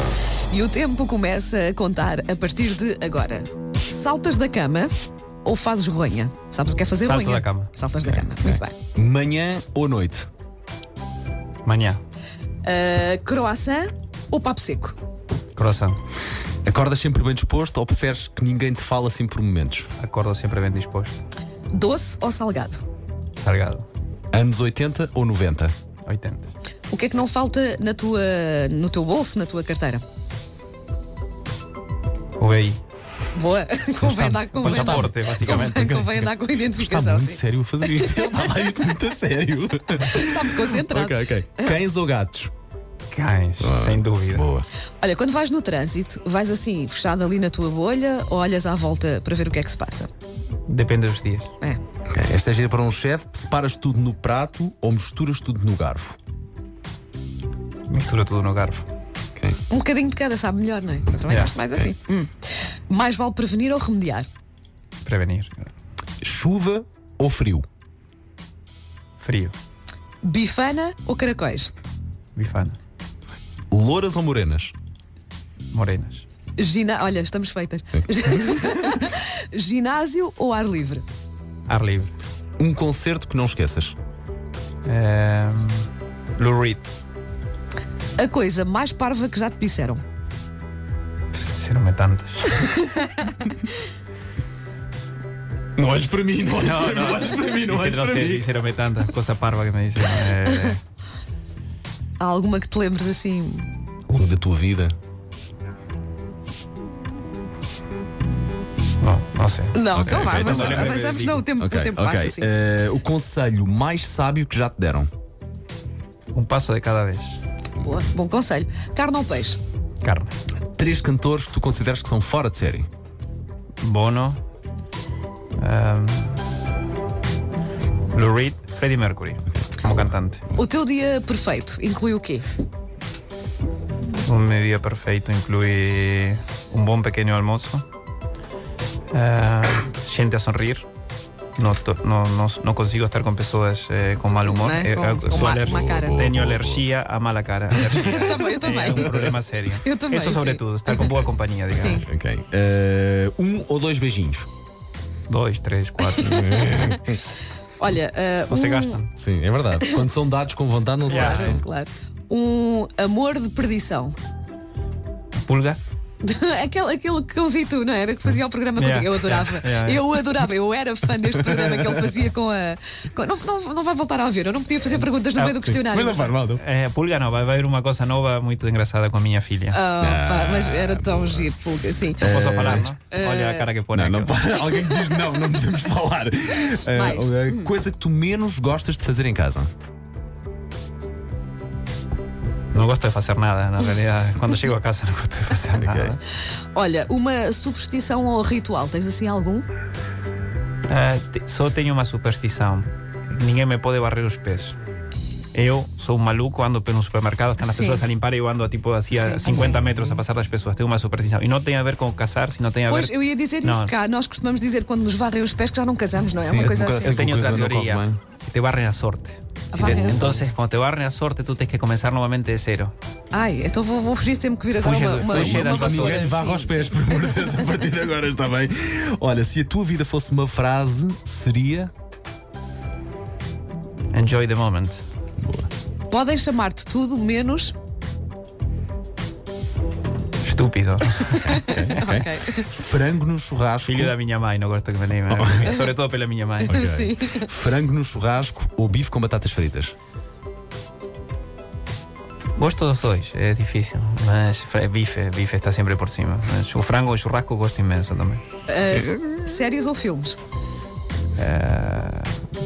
E o tempo começa a contar a partir de agora. Saltas da cama ou fazes ronha? Sabes o que é fazer Salto ronha? da cama. É, Saltas da cama. Muito bem. Manhã ou noite? Manhã. Uh, croissant ou papo seco? Coração. Acordas sempre bem disposto ou preferes que ninguém te fale assim por momentos? Acordo sempre bem disposto. Doce ou salgado? Carregado. Anos 80 ou 90? 80. O que é que não falta na tua, no teu bolso, na tua carteira? O BI. Boa. Convém está- andar, o convém andar, é, passaporte, basicamente. convém, convém andar com a identificação. sim. sério a fazer isto. Ele está a isto muito a sério. Está-me concentrado. ok. Cães ou gatos? Cães, sem dúvida. Ah, Boa. Olha, quando vais no trânsito, vais assim, fechado ali na tua bolha ou olhas à volta para ver o que é que se passa? Depende dos dias. É. Ok, Esta é gira para um chefe. Separas tudo no prato ou misturas tudo no garfo? Mistura tudo no garfo. Um bocadinho de cada sabe melhor, não é? Eu também Yeah. gosto mais assim. É. Hum. Mais vale prevenir ou remediar? Prevenir. Chuva ou frio? Frio. Bifana ou caracóis? Bifana. Louras ou morenas? Morenas. Gina... Olha, estamos feitas. Ginásio ou ar livre? Ar livre. Um concerto que não esqueças. Ehm, Lou Reed. A coisa mais parva que já te disseram. Sinceramente, tantas. Não olhes para mim, não olhes para mim, não olhes para mim, Sinceramente, tantas. Coisa parva que me dizem. Eh, Há alguma que te lembres assim? Ao longo da tua vida. bom, não sei. Não, então vá, ok, então avançamos, olha, avançamos. digo. Não, o tempo, Ok, o tempo ok. passa assim. Eh, o conselho mais sábio que já te deram. Um passo de cada vez. Boa, bom conselho. Carne ou peixe? Carne. Três cantores que tu consideras que são fora de série. Bono. ehm, Lou Reed. Freddie Mercury. Como cantante. O teu dia perfeito inclui o quê? Un medio perfecto incluye un buen pequeño almuerzo, eh, gente a sonreír. No, to- no, no- no consigo estar con personas eh, con mal humor. Né? é, Eh, Com- eh, com sou má- aler- má cara. Boa, Tengo alergia a mala cara. Eu também, eu também. Es É. un problema serio. Eu também, Eso sobre sim. todo, estar con buena compañía, digamos. Sim. Ok. Eh, um ou dois beijinhos. Dos, tres, cuatro. Olha, ah, No se um- gastan. Sim, é verdade. Quando são dados com vontade, não se Yeah. gastam. Claro, claro. Um amor de perdição. Pulga. aquele, aquele cãozito, não é? era? Que fazia o programa Yeah. contigo. Eu adorava. Yeah, yeah. Eu adorava. Eu era fã deste programa que ele fazia com a. com- não, não, não vai voltar a ouvir. Eu não podia fazer perguntas Ah, no meio do questionário. Mas, faz mal, não. Eh, pulga no, vai haber una cosa nova muy engrasada con mi filha. Ah, Opa, mas era tão giro, fuga, sim. No puedo hablar, ¿no? Olha a cara que pone. Não, não pode. Alguém que diz não, não podemos falar. Eh, Mais. Hum. eh, coisa que tu menos gostas de fazer em casa. No gosto de hacer nada, en realidad. Cuando llego a casa no gosto de hacer Ok. nada. Olha, uma superstição ou ritual, tens assim algum? Ah, te- só tenho uma superstição. Ninguém me pode varrer os pés. Eu sou um maluco, ando pelo supermercado, estão as Sim. pessoas a limpar e eu ando tipo assim a Sim. 50 metros a passar das pessoas. Tenho uma superstição. E não tem a ver com casar, se não tem a Pois ver. eu ia dizer Não. isso cá. Nós costumamos dizer quando nos varrem os pés que já não casamos, não é? É Sim, uma coisa uma assim. coisa Eu tenho outra Sim, coisa não teoria. corre bem. que Te barren a sorte. Se Varrem te- a Então, sorte. quando te barren a sorte, tu tens que começar novamente de zero. Ai, então vou, vou fugir sempre que vir agora Fuja uma, do- uma, fuja uma, das vassouras. vassoura. Ninguém varra Sim, aos pés, sim. por amor de Deus, a partir de agora está bem. Olha, se a tua vida fosse uma frase, seria. Enjoy the moment. Podem chamar-te tudo menos. Estúpido. Ok. Frango no churrasco. Filho da minha mãe, não gosto que me lembre. Sobre todo pela minha mãe. Ok. Sim. Frango no churrasco ou bife com batatas fritas? Gosto dos dois, é difícil. Mas fra- bife, bife está sempre por cima. Mas o frango e o churrasco gosto imenso também. É. Ah, séries ou filmes?